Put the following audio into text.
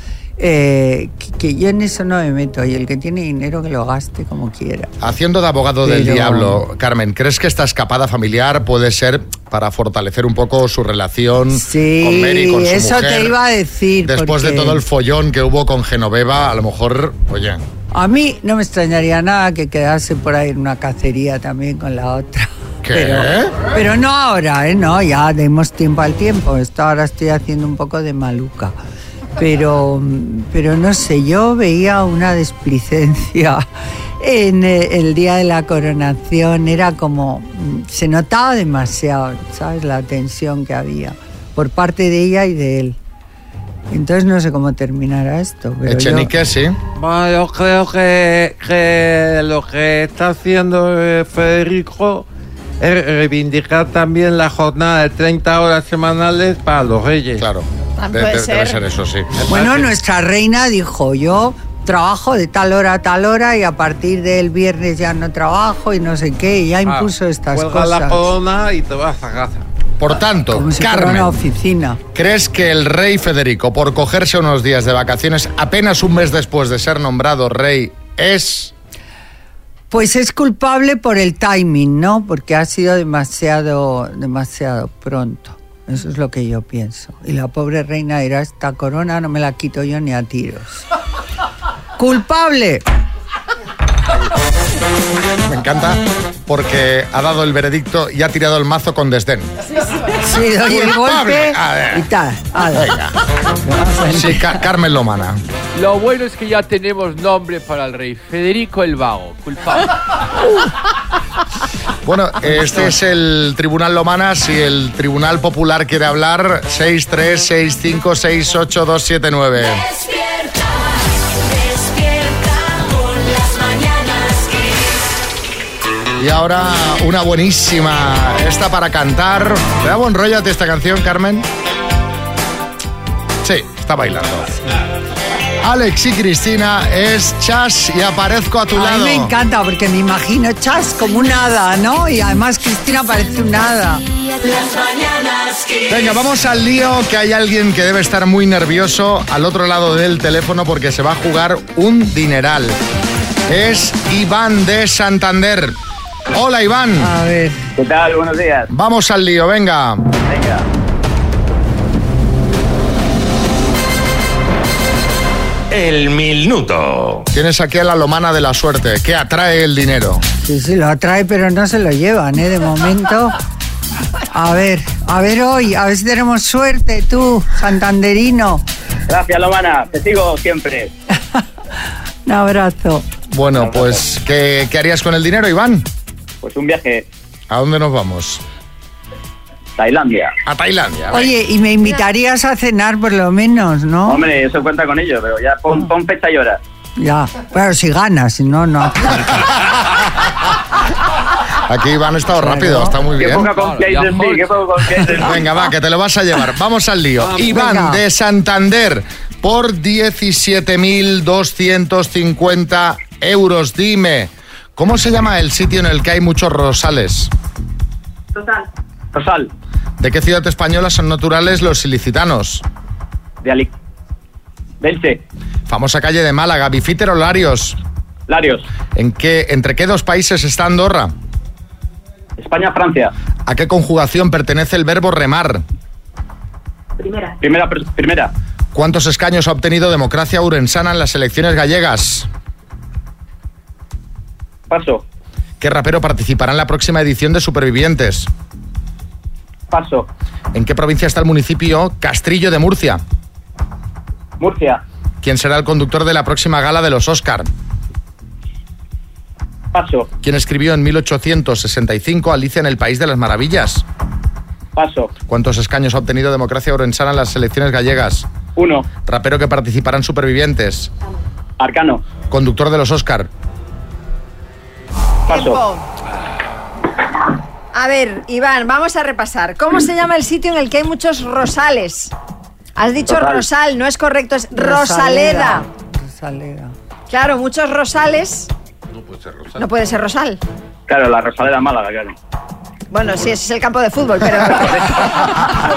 Eh, que, que yo en eso no me meto y el que tiene dinero que lo gaste como quiera. Haciendo de abogado del Pero- diablo, Carmen, ¿crees que esta escapada familiar puede ser para fortalecer un poco su relación Sí, con Mary, con su eso mujer? te iba a decir. Después de porque- todo el follón que hubo con Genoveva, a lo mejor, oye, A mí no me extrañaría nada que quedase por ahí en una cacería también con la otra. ¿Qué? Pero, pero no ahora, ¿eh? No, ya demos tiempo al tiempo. Esto ahora estoy haciendo un poco de maluca. Pero, pero no sé, yo veía una desplicencia en eh, el día de la coronación. Era como, mm, se notaba demasiado, ¿sabes? La tensión que había por parte de ella y de él. Entonces no sé cómo terminará esto. Pero yo- Echenique, sí. Bueno, yo creo que, que lo que está haciendo eh, Federico es reivindicar también la jornada de 30 horas semanales para los reyes. Claro. Ah, De- puede de- debe ser. eso, sí. Bueno, nuestra reina dijo, yo trabajo de tal hora a tal hora y a partir del viernes ya no trabajo y no sé qué, y ya impuso estas Cuelga la cosas. corona y te vas a casa. Por tanto, Como si fuera Carmen, una oficina. ¿crees que el rey Federico, por cogerse unos días de vacaciones, apenas un mes después de ser nombrado rey, es... Pues es culpable por el timing, ¿no? Porque ha sido demasiado, demasiado pronto. Eso es lo que yo pienso. Y la pobre reina dirá, esta corona no me la quito yo ni a tiros. ¡Culpable! Me encanta porque ha dado el veredicto y ha tirado el mazo con desdén. Sí, doy el golpe A ver. y tal. ala. Venga. Sí, Ca- Carmen Lomana. Lo bueno es que ya tenemos nombre para el rey. Federico el Vago, culpable. Bueno, este es el Tribunal Lomana. Si el Tribunal Popular quiere hablar, 636568279. Y ahora una buenísima, esta para cantar. ¿Te da buen rollo a esta canción, Carmen? Sí, está bailando. Alex y Cristina es Chas y aparezco a tu A lado. mí me encanta porque me imagino Chas como un hada, ¿no? Y además Cristina parece un hada. Venga, vamos al lío, que hay alguien que debe estar muy nervioso al otro lado del teléfono porque se va a jugar un dineral. Es Iván de Santander. Hola, Iván. A ver. ¿Qué tal? Buenos días. Vamos al lío, venga. Venga. El minuto. Tienes aquí a la lomana de la suerte, que atrae el dinero. Sí, sí, lo atrae, pero no se lo llevan, ¿eh? De momento. A ver, a ver hoy, a ver si tenemos suerte, tú, santanderino. Gracias, Lomana. Te sigo siempre. Un abrazo. Bueno, pues, ¿qué, qué harías con el dinero, Iván? Pues un viaje ¿A dónde nos vamos? Tailandia. A Tailandia. Oye, y me invitarías a cenar por lo menos, ¿no? Hombre, eso cuenta con ello, pero ya pon, pon fecha y hora. Ya, pero si ganas, si no, no. Aquí Iván ha estado rápido, está muy bien. Venga, va, que te lo vas a llevar. Vamos al lío. Vamos. Iván Venga. de Santander por 17.250 euros. Dime, ¿cómo se llama el sitio en el que hay muchos rosales? Rosal. Rosal, ¿De qué ciudad española son naturales los ilicitanos? de Ali. Delce, Famosa calle de Málaga, Bifíter o Larios. Larios, ¿En qué, ¿Entre qué dos países está Andorra? España, Francia. ¿A qué conjugación pertenece el verbo remar? Primera. Primera, primera. ¿Cuántos escaños ha obtenido Democracia Urensana en las elecciones gallegas? Paso, ¿Qué rapero participará en la próxima edición de Supervivientes? paso. ¿En qué provincia está el municipio Castrillo de Murcia? Murcia, ¿Quién será el conductor de la próxima gala de los Oscar? paso, ¿Quién escribió en 1865 Alicia en el País de las Maravillas? paso. ¿Cuántos escaños ha obtenido Democracia Urensana en las elecciones gallegas? Uno, Rapero que participará en Supervivientes. Arcano, Conductor de los Oscar. Paso. A ver, Iván, vamos a repasar. ¿Cómo se llama el sitio en el que hay muchos rosales? Has dicho Rosal. rosal, no es correcto, es rosaleda. Rosaleda. Claro, muchos rosales. No puede ser Rosal. No puede ser rosal. Claro, la Rosaleda Málaga, claro. Bueno, sí, ese es el campo de fútbol, pero.